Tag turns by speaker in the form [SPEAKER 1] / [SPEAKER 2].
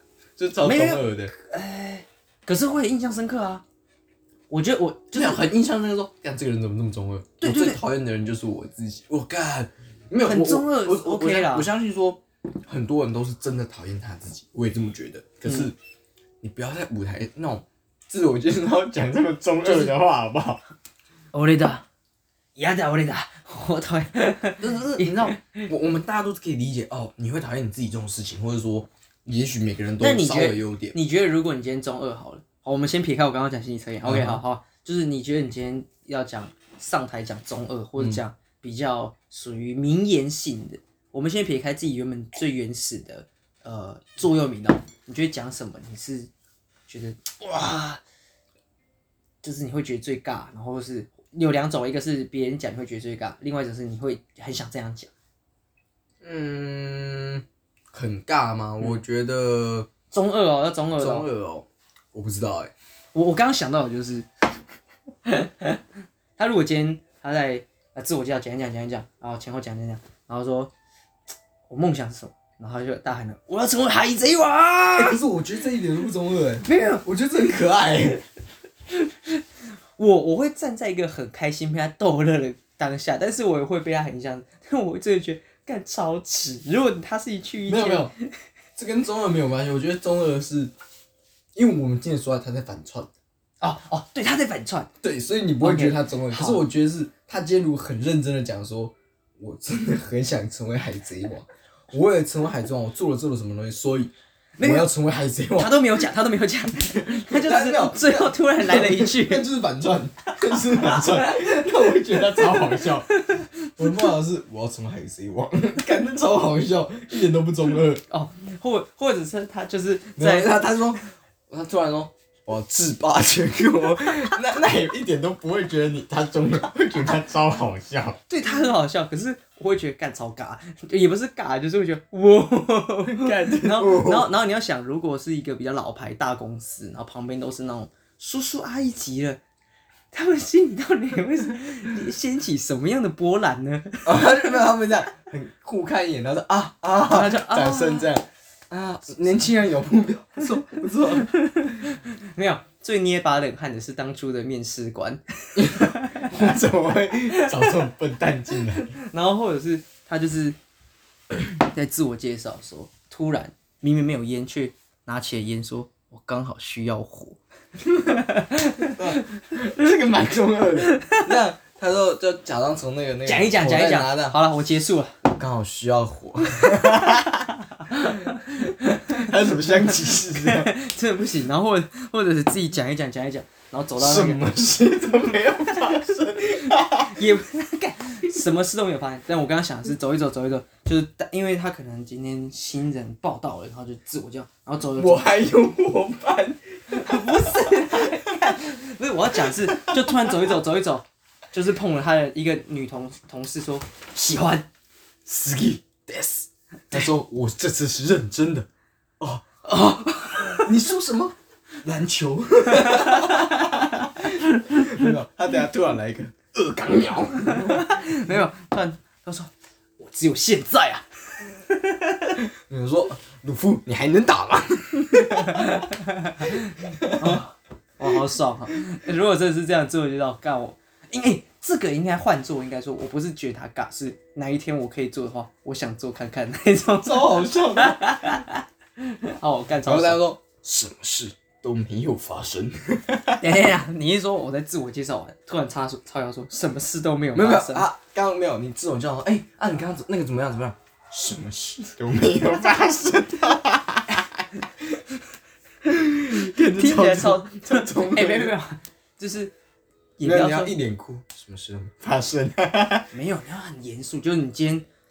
[SPEAKER 1] 就超中
[SPEAKER 2] 没有
[SPEAKER 1] 二的，
[SPEAKER 2] 可是会印象深刻啊！我觉得我
[SPEAKER 1] 就
[SPEAKER 2] 就是是
[SPEAKER 1] 很印象深刻说，干这个人怎么那么中二？
[SPEAKER 2] 对
[SPEAKER 1] 我
[SPEAKER 2] 对
[SPEAKER 1] 最
[SPEAKER 2] 对
[SPEAKER 1] 讨厌的人就是我自己。我干，没有
[SPEAKER 2] 很
[SPEAKER 1] 我
[SPEAKER 2] 中二
[SPEAKER 1] 我我
[SPEAKER 2] OK
[SPEAKER 1] 我相
[SPEAKER 2] 啦
[SPEAKER 1] 我相信说，很多人都是真的讨厌他自己，我也这么觉得。可是、
[SPEAKER 2] 嗯
[SPEAKER 1] 你不要在舞台那种自我介绍讲这么中二的话，好不好？
[SPEAKER 2] 我雷达，亚达我雷达，我讨厌。
[SPEAKER 1] 就是就是你知道，我我们大家都可以理解哦，你会讨厌你自己这种事情，或者说，也许每个人都
[SPEAKER 2] 那
[SPEAKER 1] 有
[SPEAKER 2] 你
[SPEAKER 1] 稍
[SPEAKER 2] 觉
[SPEAKER 1] 微
[SPEAKER 2] 得
[SPEAKER 1] 优点。
[SPEAKER 2] 你觉得如果你今天中二好了，好，我们先撇开我刚刚讲心理测验，OK，好好，就是你觉得你今天要讲上台讲中二，或者讲比较属于名言性的，我们先撇开自己原本最原始的呃座右铭哦，你觉得讲什么？你是觉得哇，就是你会觉得最尬，然后是有两种，一个是别人讲你会觉得最尬，另外一种是你会很想这样讲。
[SPEAKER 1] 嗯，很尬吗？
[SPEAKER 2] 嗯
[SPEAKER 1] 我觉得
[SPEAKER 2] 中二哦，要中二
[SPEAKER 1] 中
[SPEAKER 2] 哦。
[SPEAKER 1] 二哦，我不知道哎、
[SPEAKER 2] 我我刚刚想到的就是，他如果今天他在呃自我介绍讲一讲讲一讲，然后前后讲讲讲，然后说我梦想是什么，然后他就大喊了我要成为海贼
[SPEAKER 1] 欸
[SPEAKER 2] 王。
[SPEAKER 1] 可是我觉得这一点都不中二哎、
[SPEAKER 2] 没有，
[SPEAKER 1] 我觉得这很可爱、 欸。
[SPEAKER 2] 我我会站在一个很开心被他逗乐的当下，但是我也会被他很像， 但我真的觉得干超值。如果他是一去一
[SPEAKER 1] 没有
[SPEAKER 2] 见
[SPEAKER 1] 没有，这跟中二没有关系。我觉得中二是，因为我们今天说他在反串，
[SPEAKER 2] 哦哦，对，他在反串，
[SPEAKER 1] 对，所以你不会
[SPEAKER 2] OK，
[SPEAKER 1] 觉得他中二。
[SPEAKER 2] 好
[SPEAKER 1] 可是我觉得是他今天如果很认真的讲说，我真的很想成为海贼王，我为了成为海贼王，我做了做了什么东西，所以我
[SPEAKER 2] 没有
[SPEAKER 1] 要成为海贼王
[SPEAKER 2] 他。都没有讲，他都没有讲，他就
[SPEAKER 1] 他没有
[SPEAKER 2] 是最后突然来了一句，
[SPEAKER 1] 那就是反串，那就是反串， 那我会觉得他超好笑。我的梦想是我要成为海贼王， 感觉超好笑，一点都不中二。
[SPEAKER 2] 哦，或或者是他就是
[SPEAKER 1] 对，
[SPEAKER 2] 在
[SPEAKER 1] 他他说，他突然说，我自霸全国， 那那也一点都不会觉得你他中二，会觉得他超好 笑。
[SPEAKER 2] 对他很好笑，可是我会觉得干超尬，也不是尬，就是会觉得哇干，然后然后然后你要想，如果是一个比较老牌大公司，然后旁边都是那种叔叔阿姨级的，他们心里到底会是掀起什么样的波澜呢？
[SPEAKER 1] 然后就没有哦他们这样 很互看一眼，然后说啊啊，
[SPEAKER 2] 然后就啊
[SPEAKER 1] 掌声这样啊，年轻人有目标，不错不 错。
[SPEAKER 2] 没有，最捏把冷汗的是当初的面试官，
[SPEAKER 1] 我怎么会找这种笨蛋进来？
[SPEAKER 2] 然后或者是他就是 在自我介绍说，突然明明没有烟，却拿起了烟说：“我刚好需要火。”
[SPEAKER 1] 这个蛮中二的。 那他说就假装从那个那个
[SPEAKER 2] 讲一讲，
[SPEAKER 1] 口袋
[SPEAKER 2] 讲一
[SPEAKER 1] 拿
[SPEAKER 2] 讲。
[SPEAKER 1] 的，
[SPEAKER 2] 好了，我结束了。
[SPEAKER 1] 刚好需要火。 还有什么香骑士这样？
[SPEAKER 2] 真的不行。 然后或者或者是自己讲一讲，讲一讲，然后走到
[SPEAKER 1] 什
[SPEAKER 2] 那
[SPEAKER 1] 么事都没有发生。
[SPEAKER 2] 个也干 什么事都没有发生。但我刚刚想的是走一走，走一走，就是因为他可能今天新人报道了，然后就自我介绍，然后走一走
[SPEAKER 1] 我，还有伙伴，
[SPEAKER 2] 不是我要讲的是，就突然走一走，走一走，就是碰了他的一个女同同事说喜欢，
[SPEAKER 1] s k i this。他说我这次是认真的。哦哦，你说什么？篮球？没有，他等下突然来一个二杠鸟。
[SPEAKER 2] 没有，突然他说我只有现在啊，
[SPEAKER 1] 你说鲁夫，你还能打吗？
[SPEAKER 2] 哇，好爽啊！ 如果真的是这样，自我介绍，干我，因、为这个应该换做，应该说我不是觉得他尬，是哪一天我可以做的话，我想做看看 那种。
[SPEAKER 1] 超好笑的。
[SPEAKER 2] 哦，干
[SPEAKER 1] 然
[SPEAKER 2] 超
[SPEAKER 1] 后大家
[SPEAKER 2] 爽。
[SPEAKER 1] 说什么事都没有发生，
[SPEAKER 2] 等一下，你一说我在自我介绍完，突然插手插腰说什么事都没有
[SPEAKER 1] 没有没
[SPEAKER 2] 发
[SPEAKER 1] 有
[SPEAKER 2] 生，
[SPEAKER 1] 啊，刚刚没有，你自我介绍说，哎、啊，你刚刚怎那个怎么样怎么样？什么事都没有发 生，
[SPEAKER 2] 听起来超
[SPEAKER 1] 超中
[SPEAKER 2] 哎、没有没有，就是也
[SPEAKER 1] 没有，
[SPEAKER 2] 不要
[SPEAKER 1] 你要
[SPEAKER 2] 说
[SPEAKER 1] 一脸哭，什么事都没发生，啊
[SPEAKER 2] 没有，你要很严肃，就是你今天